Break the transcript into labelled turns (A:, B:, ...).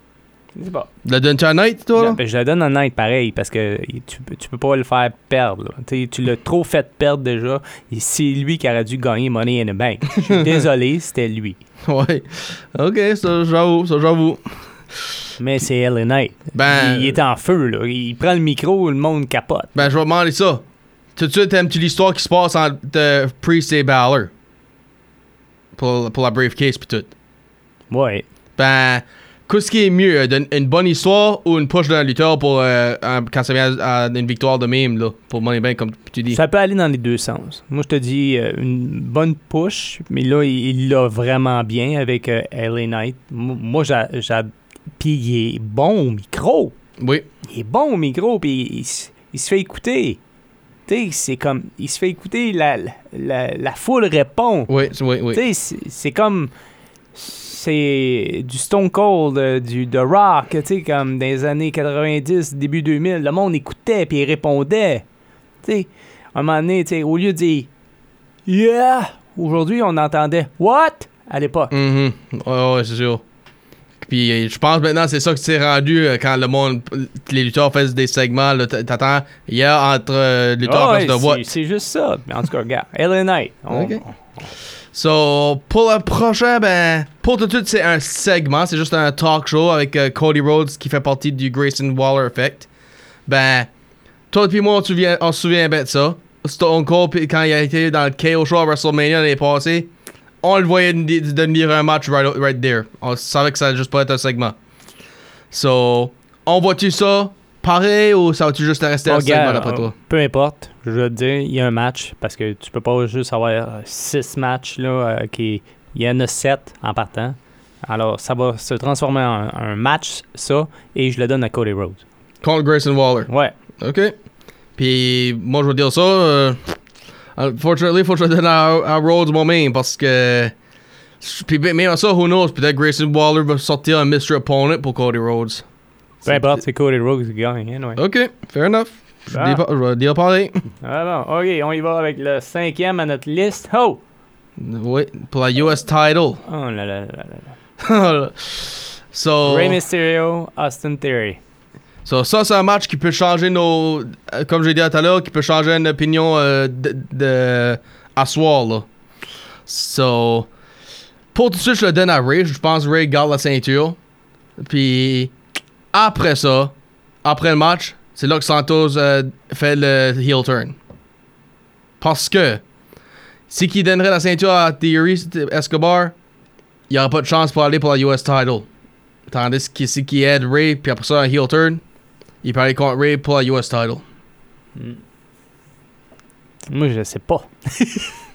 A: Je sais pas.
B: Le donnes-tu à Knight, toi?
A: Non,
B: là?
A: ben, je le donne un night pareil parce que tu, peux- tu peux pas le faire perdre. là. Tu sais, tu l'as trop fait perdre déjà. Et C'est lui qui aurait dû gagner Money in the Bank. Je suis désolé, c'était lui.
B: Ouais. Ok, ça j'avoue, ça j'avoue.
A: Mais c'est Ellen Knight.
B: Ben-
A: il, il est en feu, là. Il prend le micro, le monde capote.
B: Ben, je vais demander ça. Tout de suite, aimes-tu l'histoire qui se passe entre euh, Priest et Balor? Pour, pour la briefcase pis tout.
A: Ouais.
B: Ben, qu'est-ce qui est mieux, d'une- une, bonne histoire ou une push d'un lutteur pour, euh, un- quand ça vient à, à une victoire de même, là, pour Money Bank, comme tu dis?
A: Ça peut aller dans les deux sens. Moi, je te dis euh, une bonne push, mais là, il il l'a vraiment bien avec euh, LA Knight. M- Moi, j'a- j'a- Puis il est bon au micro.
B: Oui.
A: Il est bon au micro, puis il, s- il se fait écouter. Tu sais, c'est comme. Il se fait écouter, la, la, la foule répond.
B: Oui, c'est- oui, oui.
A: Tu sais, c'est- c'est comme. C'est du Stone Cold, euh, du The Rock, tu sais, comme dans les années 90, début 2000. Le monde écoutait puis il répondait. Tu sais, un moment donné, tu sais, au lieu de dire Yeah! Aujourd'hui, on entendait What? à l'époque.
B: Mhm. Ouais, ouais, c'est sûr. Puis euh, je pense maintenant, c'est ça que c'est rendu euh, quand le monde, les lutteurs font des segments, là, t- t'attends, il y a entre euh, lutteurs
A: Ah
B: face de
A: ouais,
B: what.
A: c'est- c'est juste ça. En tout cas, regarde, LA Knight. on-
B: Ok. So, pour le prochain, ben, pour tout de suite, c'est un segment, c'est juste un talk show avec euh, Cody Rhodes qui fait partie du Grayson Waller Effect. Ben, toi et moi, on se souvient, on se souvient bien de ça. Stone Cold, puis quand il a été dans le KO show à WrestleMania l'année passée, on le voyait ni- devenir un match right, right there. On savait que ça allait juste pas être un segment. So, on voit-tu ça pareil ou ça va-tu juste rester un
A: Bon, gars,
B: segment d'après
A: euh,
B: toi?
A: Peu importe, je veux te dire, il y a un match parce que tu peux pas juste avoir euh, six matchs là, euh, qui il y en a sept en partant. Alors ça va se transformer en un match ça et je le donne à Cody Rhodes.
B: Contre Grayson Waller.
A: Ouais.
B: OK. Puis moi, je vais dire ça. euh, unfortunately, faut que je le donne à, à Rhodes moi-même parce que. Puis ben, même à ça, who knows? Peut-être Grayson Waller va sortir un Mr. Opponent pour Cody Rhodes.
A: Peu importe, c'est Cody Rhodes qui gagne. Anyway.
B: OK, fair enough. Oh, uh, Je
A: Ah.
B: dis pas- je vais dire pareil.
A: Ah bon, ok, on y va avec le cinquième à notre liste. Oh!
B: Oui, pour la US title.
A: Oh là là là là. là.
B: so,
A: Rey Mysterio, Austin Theory.
B: so, ça, c'est un match qui peut changer nos. euh, Comme j'ai dit tout à l'heure, qui peut changer une opinion euh, de, de- à soir, là. So, pour tout de suite, je le donne à Ray. Je pense que Ray garde la ceinture. Puis, après ça, après le match, c'est là que Santos euh, fait le heel turn. Parce que, si qui donnerait la ceinture à Theory c'était Escobar, il n'y aurait pas de chance pour aller pour la US title. Tandis que si qui aide Ray, puis après ça, un heel turn, il peut aller contre Ray pour la US title.
A: Hmm. Moi je sais pas.
B: Tu